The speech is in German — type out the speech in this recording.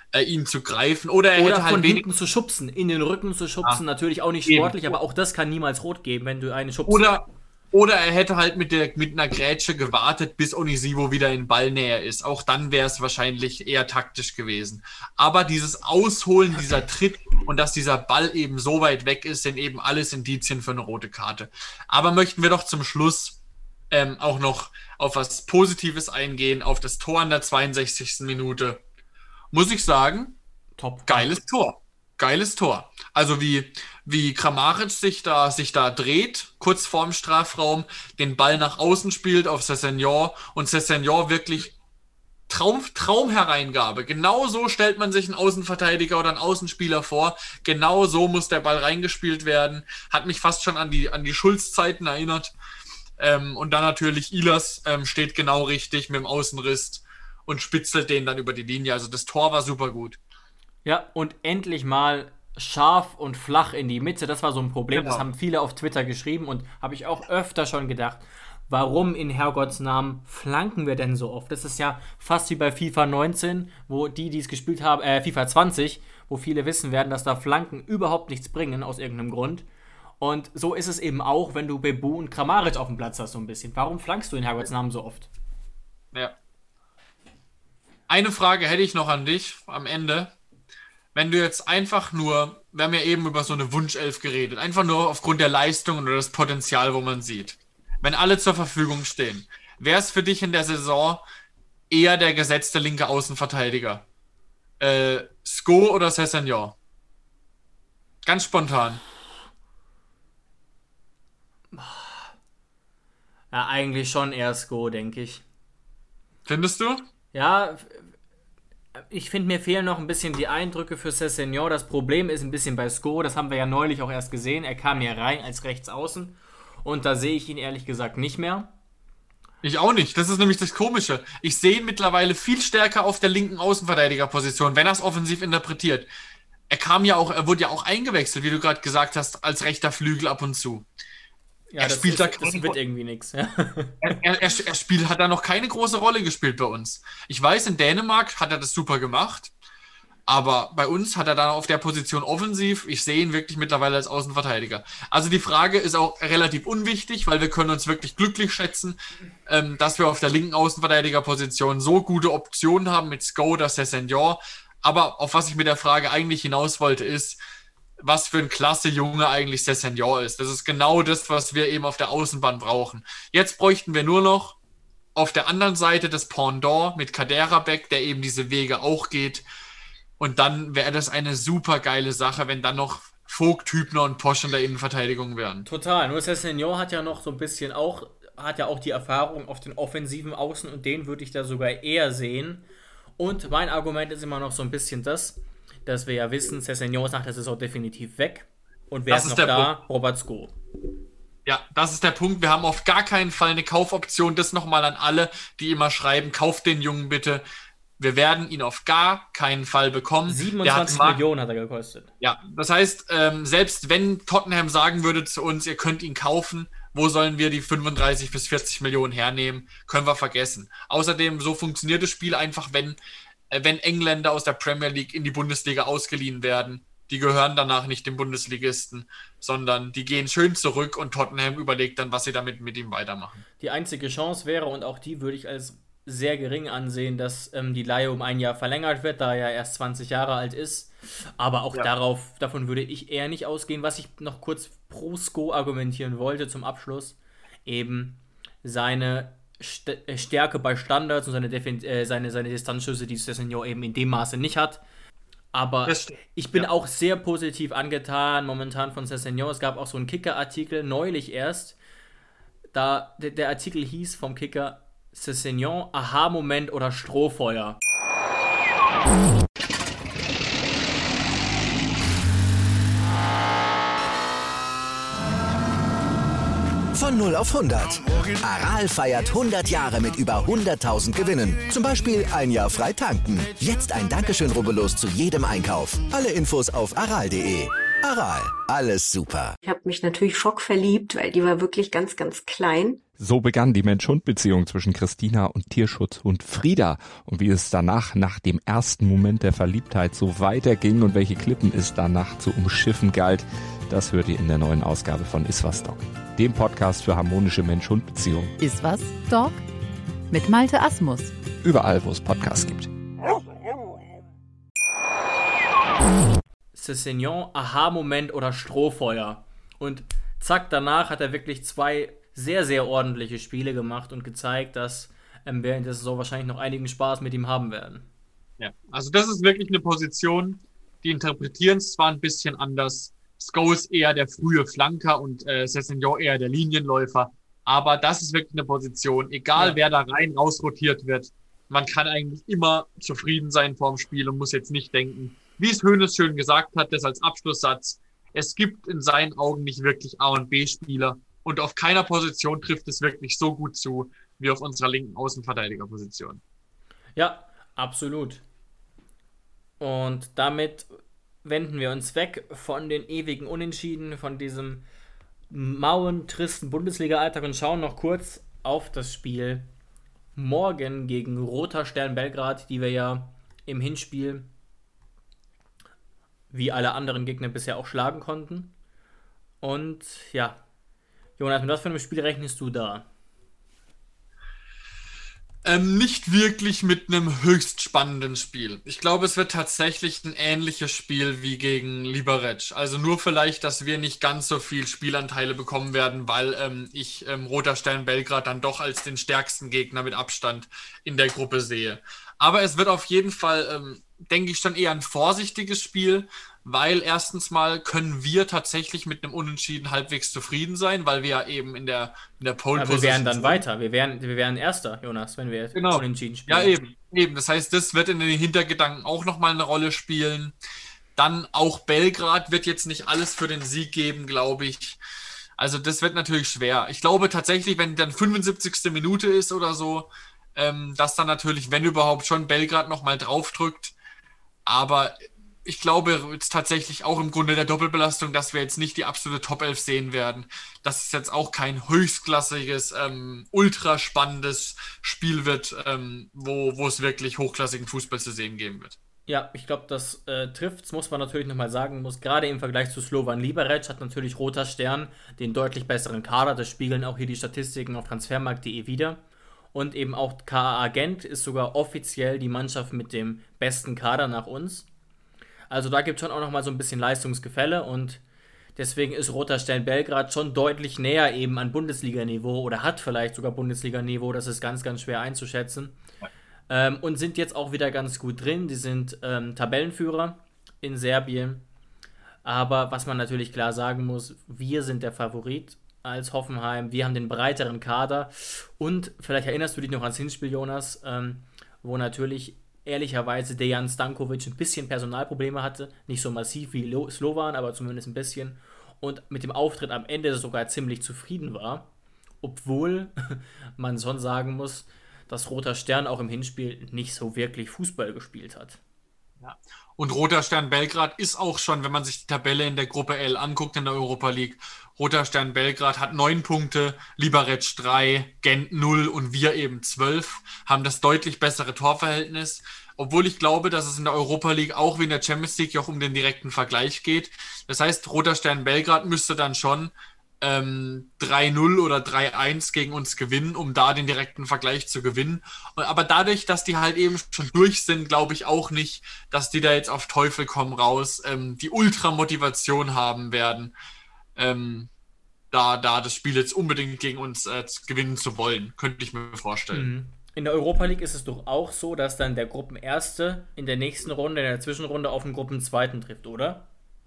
äh, ihn zu greifen. Oder er Oder hätte halt von hinten zu schubsen, in den Rücken zu schubsen. Ja. Natürlich auch nicht sportlich, Eben. aber auch das kann niemals rot geben, wenn du einen schubst. Oder, oder er hätte halt mit, der, mit einer Grätsche gewartet, bis Onisivo wieder in Ballnähe ist. Auch dann wäre es wahrscheinlich eher taktisch gewesen. Aber dieses Ausholen, dieser Tritt und dass dieser Ball eben so weit weg ist, sind eben alles Indizien für eine rote Karte. Aber möchten wir doch zum Schluss ähm, auch noch auf was Positives eingehen, auf das Tor an der 62. Minute. Muss ich sagen, top. Geiles Tor. Geiles Tor. Also wie, wie Kramaric sich da, sich da dreht, kurz vorm Strafraum, den Ball nach außen spielt auf Cessignon und Cessignon wirklich Traum, Traumhereingabe. Genau so stellt man sich einen Außenverteidiger oder einen Außenspieler vor. Genau so muss der Ball reingespielt werden. Hat mich fast schon an die, an die Schulzzeiten erinnert. Ähm, und dann natürlich Ilas ähm, steht genau richtig mit dem Außenriss und spitzelt den dann über die Linie. Also das Tor war super gut. Ja, und endlich mal scharf und flach in die Mitte. Das war so ein Problem. Genau. Das haben viele auf Twitter geschrieben und habe ich auch öfter schon gedacht. Warum in Herrgotts Namen flanken wir denn so oft? Das ist ja fast wie bei FIFA 19, wo die, die es gespielt haben, äh, FIFA 20, wo viele wissen werden, dass da Flanken überhaupt nichts bringen, aus irgendeinem Grund. Und so ist es eben auch, wenn du Bebu und Kramaric auf dem Platz hast, so ein bisschen. Warum flankst du in Herrgotts Namen so oft? Ja. Eine Frage hätte ich noch an dich am Ende wenn du jetzt einfach nur, wir haben ja eben über so eine Wunschelf geredet, einfach nur aufgrund der Leistung oder das Potenzial, wo man sieht. Wenn alle zur Verfügung stehen, wäre es für dich in der Saison eher der gesetzte linke Außenverteidiger? Äh, Sko oder Cessignon? Ganz spontan. Ja, eigentlich schon eher Sko, denke ich. Findest du? Ja, ich finde, mir fehlen noch ein bisschen die Eindrücke für Cessignon. Das Problem ist ein bisschen bei Sko, das haben wir ja neulich auch erst gesehen. Er kam hier rein als Rechtsaußen und da sehe ich ihn ehrlich gesagt nicht mehr. Ich auch nicht. Das ist nämlich das Komische. Ich sehe ihn mittlerweile viel stärker auf der linken Außenverteidigerposition, wenn er es offensiv interpretiert. Er kam ja auch, er wurde ja auch eingewechselt, wie du gerade gesagt hast, als rechter Flügel ab und zu. Ja, er spielt ist, da das wird irgendwie nichts. Ja. Er, er, er, spielt, hat da noch keine große Rolle gespielt bei uns. Ich weiß, in Dänemark hat er das super gemacht, aber bei uns hat er dann auf der Position offensiv. Ich sehe ihn wirklich mittlerweile als Außenverteidiger. Also die Frage ist auch relativ unwichtig, weil wir können uns wirklich glücklich schätzen, ähm, dass wir auf der linken Außenverteidigerposition so gute Optionen haben mit Skoda, Sessendior. Aber auf was ich mit der Frage eigentlich hinaus wollte, ist, was für ein klasse Junge eigentlich Sessegnon ist. Das ist genau das, was wir eben auf der Außenbahn brauchen. Jetzt bräuchten wir nur noch auf der anderen Seite das Pendant mit Kaderabek, der eben diese Wege auch geht. Und dann wäre das eine super geile Sache, wenn dann noch Vogt, Hübner und Posch in der Innenverteidigung wären. Total. Nur Sessegnon hat ja noch so ein bisschen auch, hat ja auch die Erfahrung auf den offensiven Außen und den würde ich da sogar eher sehen. Und mein Argument ist immer noch so ein bisschen das, dass wir ja wissen, Cessignon ist nach der Saison definitiv weg. Und wer das ist, ist noch da? Punkt. Robert Sko. Ja, das ist der Punkt. Wir haben auf gar keinen Fall eine Kaufoption. Das nochmal an alle, die immer schreiben, kauft den Jungen bitte. Wir werden ihn auf gar keinen Fall bekommen. 27 hat Millionen hat er gekostet. Ja, das heißt, ähm, selbst wenn Tottenham sagen würde zu uns, ihr könnt ihn kaufen, wo sollen wir die 35 bis 40 Millionen hernehmen? Können wir vergessen. Außerdem, so funktioniert das Spiel einfach, wenn wenn Engländer aus der Premier League in die Bundesliga ausgeliehen werden. Die gehören danach nicht dem Bundesligisten, sondern die gehen schön zurück und Tottenham überlegt dann, was sie damit mit ihm weitermachen. Die einzige Chance wäre, und auch die würde ich als sehr gering ansehen, dass ähm, die Leihe um ein Jahr verlängert wird, da er erst 20 Jahre alt ist. Aber auch ja. darauf, davon würde ich eher nicht ausgehen. Was ich noch kurz pro Sko argumentieren wollte zum Abschluss, eben seine äh, Stärke bei Standards und seine, Defin äh, seine, seine Distanzschüsse, die Sessegnon eben in dem Maße nicht hat. Aber ich bin ja. auch sehr positiv angetan momentan von Sessegnon. Es gab auch so einen Kicker-Artikel neulich erst. Da der, der Artikel hieß vom Kicker Sessegnon, Aha-Moment oder Strohfeuer. Von 0 auf 100. Aral feiert 100 Jahre mit über 100.000 Gewinnen. Zum Beispiel ein Jahr frei tanken. Jetzt ein Dankeschön, rubbellos zu jedem Einkauf. Alle Infos auf aral.de. Aral, alles super. Ich habe mich natürlich schockverliebt, weil die war wirklich ganz, ganz klein. So begann die Mensch-Hund-Beziehung zwischen Christina und Tierschutzhund Frieda. Und wie es danach, nach dem ersten Moment der Verliebtheit, so weiterging und welche Klippen es danach zu umschiffen galt, das hört ihr in der neuen Ausgabe von Iswas Dog, dem Podcast für harmonische Mensch-Hund-Beziehungen. Iswas Dog mit Malte Asmus. Überall, wo es Podcasts gibt. Cessignon, Aha-Moment oder Strohfeuer. Und zack, danach hat er wirklich zwei sehr, sehr ordentliche Spiele gemacht und gezeigt, dass ähm, während der Saison wahrscheinlich noch einigen Spaß mit ihm haben werden. Ja, also das ist wirklich eine Position, die interpretieren es zwar ein bisschen anders, Scholes eher der frühe Flanker und äh, Cessignon eher der Linienläufer. Aber das ist wirklich eine Position, egal ja. wer da rein rausrotiert wird, man kann eigentlich immer zufrieden sein vorm Spiel und muss jetzt nicht denken, wie es Hönes schön gesagt hat, das als Abschlusssatz, es gibt in seinen Augen nicht wirklich A- und B-Spieler und auf keiner Position trifft es wirklich so gut zu wie auf unserer linken Außenverteidigerposition. Ja, absolut. Und damit wenden wir uns weg von den ewigen Unentschieden, von diesem mauen, tristen Bundesliga-Alltag und schauen noch kurz auf das Spiel morgen gegen Roter Stern Belgrad, die wir ja im Hinspiel wie alle anderen Gegner bisher auch schlagen konnten. Und ja, Jonas, mit was für einem Spiel rechnest du da? Ähm, nicht wirklich mit einem höchst spannenden Spiel. Ich glaube, es wird tatsächlich ein ähnliches Spiel wie gegen Liberec. Also nur vielleicht, dass wir nicht ganz so viel Spielanteile bekommen werden, weil ähm, ich ähm, Roter Stern Belgrad dann doch als den stärksten Gegner mit Abstand in der Gruppe sehe. Aber es wird auf jeden Fall, ähm, denke ich, schon eher ein vorsichtiges Spiel, weil erstens mal können wir tatsächlich mit einem Unentschieden halbwegs zufrieden sein, weil wir ja eben in der, in der Pole ja, Wir wären dann sind. weiter, wir wären, wir wären Erster, Jonas, wenn wir genau. Unentschieden spielen. Ja, eben, eben. Das heißt, das wird in den Hintergedanken auch nochmal eine Rolle spielen. Dann auch Belgrad wird jetzt nicht alles für den Sieg geben, glaube ich. Also das wird natürlich schwer. Ich glaube tatsächlich, wenn dann 75. Minute ist oder so, ähm, dass dann natürlich, wenn überhaupt, schon Belgrad nochmal draufdrückt. Aber ich glaube jetzt tatsächlich auch im Grunde der Doppelbelastung, dass wir jetzt nicht die absolute Top 11 sehen werden. Dass es jetzt auch kein höchstklassiges, ähm, ultra spannendes Spiel wird, ähm, wo, wo es wirklich hochklassigen Fußball zu sehen geben wird. Ja, ich glaube, das äh, trifft, muss man natürlich nochmal sagen, muss gerade im Vergleich zu Slovan Liberec hat natürlich Roter Stern den deutlich besseren Kader. Das spiegeln auch hier die Statistiken auf transfermarkt.de wieder. Und eben auch KA Agent ist sogar offiziell die Mannschaft mit dem besten Kader nach uns. Also da gibt es schon auch nochmal so ein bisschen Leistungsgefälle und deswegen ist Roter Stern Belgrad schon deutlich näher eben an Bundesliga-Niveau oder hat vielleicht sogar Bundesliga-Niveau. Das ist ganz, ganz schwer einzuschätzen. Ähm, und sind jetzt auch wieder ganz gut drin. Die sind ähm, Tabellenführer in Serbien. Aber was man natürlich klar sagen muss, wir sind der Favorit als Hoffenheim. Wir haben den breiteren Kader. Und vielleicht erinnerst du dich noch ans Hinspiel, Jonas, ähm, wo natürlich ehrlicherweise Dejan Stankovic ein bisschen Personalprobleme hatte. Nicht so massiv wie Slovan, aber zumindest ein bisschen. Und mit dem Auftritt am Ende sogar ziemlich zufrieden war. Obwohl man schon sagen muss, dass Roter Stern auch im Hinspiel nicht so wirklich Fußball gespielt hat. Ja. Und Roter Stern Belgrad ist auch schon, wenn man sich die Tabelle in der Gruppe L anguckt in der Europa League, Roter Stern Belgrad hat neun Punkte, Liberec drei, Gent null und wir eben zwölf, haben das deutlich bessere Torverhältnis. Obwohl ich glaube, dass es in der Europa League auch wie in der Champions League auch um den direkten Vergleich geht. Das heißt, Roter Stern Belgrad müsste dann schon ähm, 3-0 oder 3-1 gegen uns gewinnen, um da den direkten Vergleich zu gewinnen. Aber dadurch, dass die halt eben schon durch sind, glaube ich auch nicht, dass die da jetzt auf Teufel komm raus ähm, die Ultramotivation haben werden, ähm, da, da das Spiel jetzt unbedingt gegen uns äh, gewinnen zu wollen. Könnte ich mir vorstellen. Mhm. In der Europa League ist es doch auch so, dass dann der Gruppenerste in der nächsten Runde, in der Zwischenrunde auf den Gruppenzweiten trifft, oder?